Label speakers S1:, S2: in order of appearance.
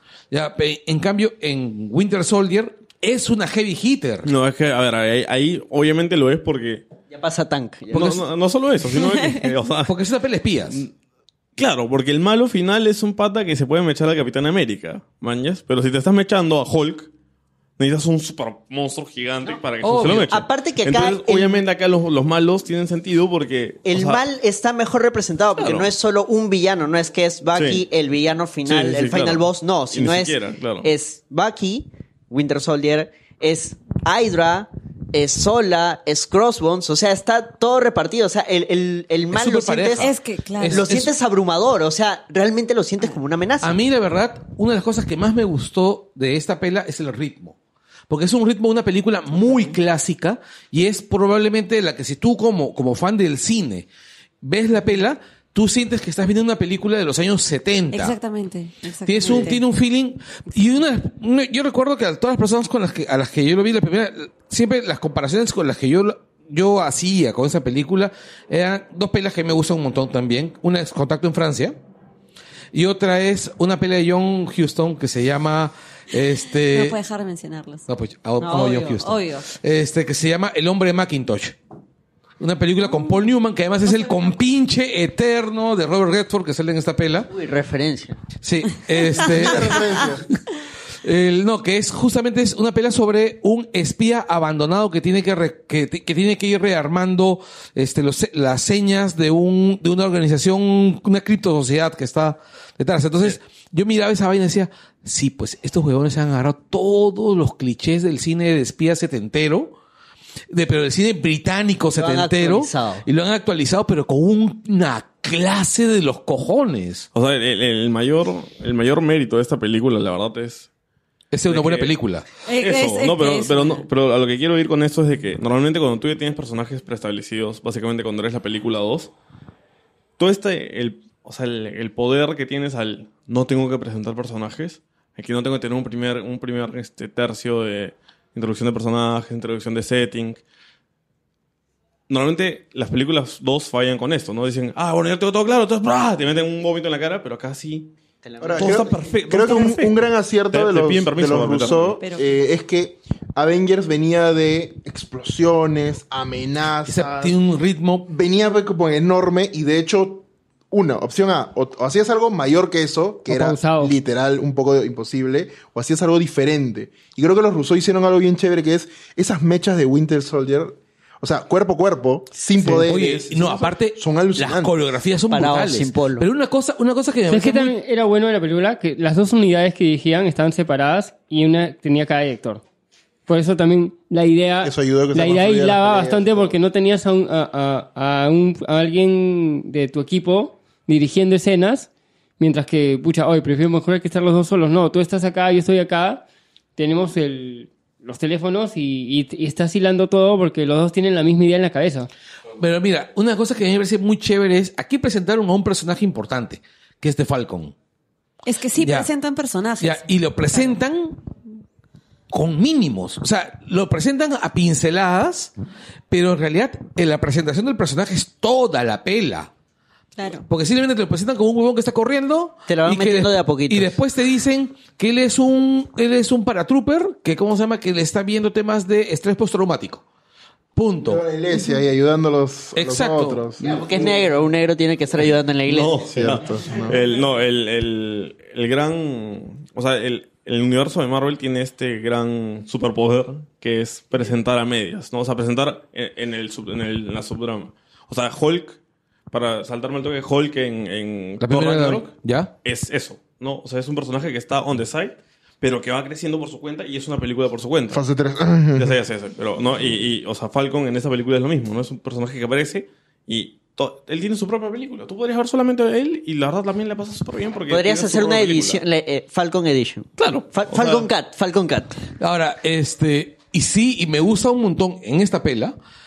S1: ya pe- en cambio en Winter Soldier es una heavy hitter
S2: No, es que, a ver, ahí, ahí obviamente lo es porque.
S3: Ya pasa Tank. ya.
S2: no, no- no solo eso, sino que. o sea,
S1: porque es una pelea de espías
S2: Claro, porque el malo final es un pata que se puede mechar al Capitán América, mañas. Pero si te estás mechando a Hulk, necesitas un super monstruo gigante para que se
S1: Obvio.
S2: lo meche.
S3: Aparte que acá
S2: Entonces,
S3: el-
S2: obviamente acá los, los malos tienen sentido porque...
S3: El
S2: o sea,
S3: mal está mejor representado porque
S2: Claro.
S3: no es solo un villano, no es que es Bucky
S2: Sí.
S3: el villano final,
S2: Sí, sí,
S3: el final
S2: claro.
S3: boss, no,
S2: Y
S3: sino
S2: ni
S3: es,
S2: siquiera, claro.
S3: es Bucky, Winter Soldier, es Hydra, es Sola, es Crossbones, o sea, está todo repartido, o sea, el, el, el mal lo sientes,
S1: superpareja.
S4: Es que, claro.
S1: Es-
S3: lo
S1: es-
S3: sientes abrumador, o sea, realmente lo sientes como una amenaza.
S1: A mí, la verdad, una de las cosas que más me gustó de esta pela es el ritmo. Porque es un ritmo de una película muy clásica y es probablemente la que si tú como, como fan del cine ves la pela, tú sientes que estás viendo una película de los años 70.
S4: Exactamente. exactamente.
S1: Tienes un, tiene un feeling. Y una, una- yo recuerdo que a todas las personas con las que, a las que yo lo vi la primera, siempre las comparaciones con las que yo, lo- yo hacía con esa película eran dos pelas que me gustan un montón también. Una es Contacto en Francia. Y otra es una pelea de John Houston que se llama, este.
S4: No puedo dejar de mencionarlos.
S1: No, pues, amo- amo
S4: No,
S1: a
S4: obvio,
S1: John Huston.
S4: obvio.
S1: Este, que se llama El hombre de Macintosh. Una película con Paul Newman, que además es el compinche eterno de Robert Redford que sale en esta pela.
S3: Uy, referencia.
S1: Sí, este. El- no, que es justamente es una pelea sobre un espía abandonado que tiene que, re- que, ti- que tiene que ir rearmando este, los se- las señas de, un, de una organización, una criptosociedad que está detrás. Entonces, yo miraba esa vaina y decía, sí, pues estos huevones se han agarrado todos los clichés del cine de espía setentero de, pero del cine británico
S3: Lo han
S1: setentero.
S3: actualizado.
S1: Y lo han actualizado, pero con un- una clase de los cojones.
S2: O sea, el, el- el mayor, el mayor mérito de esta película, la verdad, es
S1: Esa es una
S2: De
S1: buena
S2: que-
S1: película.
S4: Eh,
S2: Eso,
S4: es-
S2: no,
S4: es-
S2: pero,
S4: es-
S2: pero, no, pero a lo que quiero ir con esto es de que normalmente cuando tú ya tienes personajes preestablecidos, básicamente cuando eres la película 2, todo este, el, o sea, el, el poder que tienes al no tengo que presentar personajes, aquí no tengo que tener un primer, un primer este, tercio de introducción de personajes, introducción de setting. Normalmente las películas 2 fallan con esto, ¿no? Dicen, ah, bueno, yo tengo todo claro, entonces, ¡bra! te meten un vómito en la cara, pero acá sí.
S5: Ahora,
S2: Todo
S5: creo,
S2: está perfecto,
S5: creo
S2: todo
S5: que un,
S2: está perfecto.
S5: un gran acierto
S2: Te-
S5: de
S2: te
S5: los,
S2: piden permiso
S5: de los
S2: para meterlo.
S5: Rousseau
S4: Pero-
S5: eh, es que Avengers venía de explosiones,
S1: Esa
S5: amenazas.
S1: tiene un ritmo
S5: Venía pues, como enorme y de hecho, una, opción A, o, o hacías algo mayor que eso, que
S6: O
S5: era
S6: pausado.
S5: literal un poco imposible, o hacías algo diferente. Y creo que los Rousseau hicieron algo bien chévere que es esas mechas de Winter Soldier. O sea, cuerpo a cuerpo, sin poderes.
S1: Oye,
S5: sin-
S1: no, aparte,
S5: son
S1: las
S5: alucinantes.
S1: coreografías son
S3: Parados,
S1: brutales.
S3: sin polo.
S1: Pero una cosa, una cosa que me
S6: ¿Sabes qué
S1: parece muy-
S6: también era bueno de la película? Que las dos unidades que dirigían estaban separadas y una tenía cada director. Por eso también la idea,
S5: Eso ayudó a que
S6: la
S5: se
S6: idea
S5: construyeran las
S6: hilaba
S5: peleas,
S6: bastante
S5: todo.
S6: porque no tenías a, un- a- a- a un- a alguien de tu equipo dirigiendo escenas, mientras que, pucha, hoy prefiero mejor que estar los dos solos. No, tú estás acá, yo estoy acá, tenemos el, los teléfonos y, y- y estás hilando todo porque los dos tienen la misma idea en la cabeza.
S1: Pero mira, una cosa que a mí me parece muy chévere es aquí presentaron a un personaje importante, que es de Falcon.
S4: es que sí
S1: Ya.
S4: presentan personajes.
S1: Ya, y lo presentan con mínimos. O sea, lo presentan a pinceladas, pero en realidad eh, la presentación del personaje es toda la pela.
S4: Claro.
S1: Porque simplemente te lo presentan como un huevón que está corriendo.
S3: Te lo van
S1: y que
S3: metiendo
S1: des-
S3: de a poquitos.
S1: Y después te dicen que él es un, él es un paratrooper, que cómo se llama, que le está viendo temas de estrés postraumático. Punto.
S5: Estaba en la iglesia y ayudando a los, a los
S1: Exacto.
S5: otros.
S3: Porque es negro, un negro tiene que estar ayudando en la iglesia.
S5: Cierto, ¿no?
S2: El, no, el, el, el gran. O sea, el, el universo de Marvel tiene este gran superpoder que es presentar a medias, ¿no? O sea, presentar en, en el, sub- en, el- en la subdrama. O sea, Hulk, para saltarme el toque, Hulk en, en
S1: La
S2: Thor
S1: primera-
S2: Ragnarok
S1: ¿Ya?
S2: es eso, ¿no? O sea, es un personaje que está on the side, pero que va creciendo por su cuenta y es una película por su cuenta.
S5: Fase 3.
S2: Ya sé, ya sé, ya sé, Pero, ¿no? Y, y, o sea, Falcon en esa película es lo mismo, ¿no? Es un personaje que aparece y to- él tiene su propia película. Tú podrías ver solamente a él y la verdad también la pasas súper bien porque...
S3: Podrías
S2: tiene su
S3: hacer una
S2: propia película.
S3: edición, la- eh, Falcon Edition.
S1: Claro.
S3: Fa-
S2: O sea-
S3: Falcon Cat, Falcon Cat.
S1: Ahora, este, y sí, y me gusta un montón en esta pela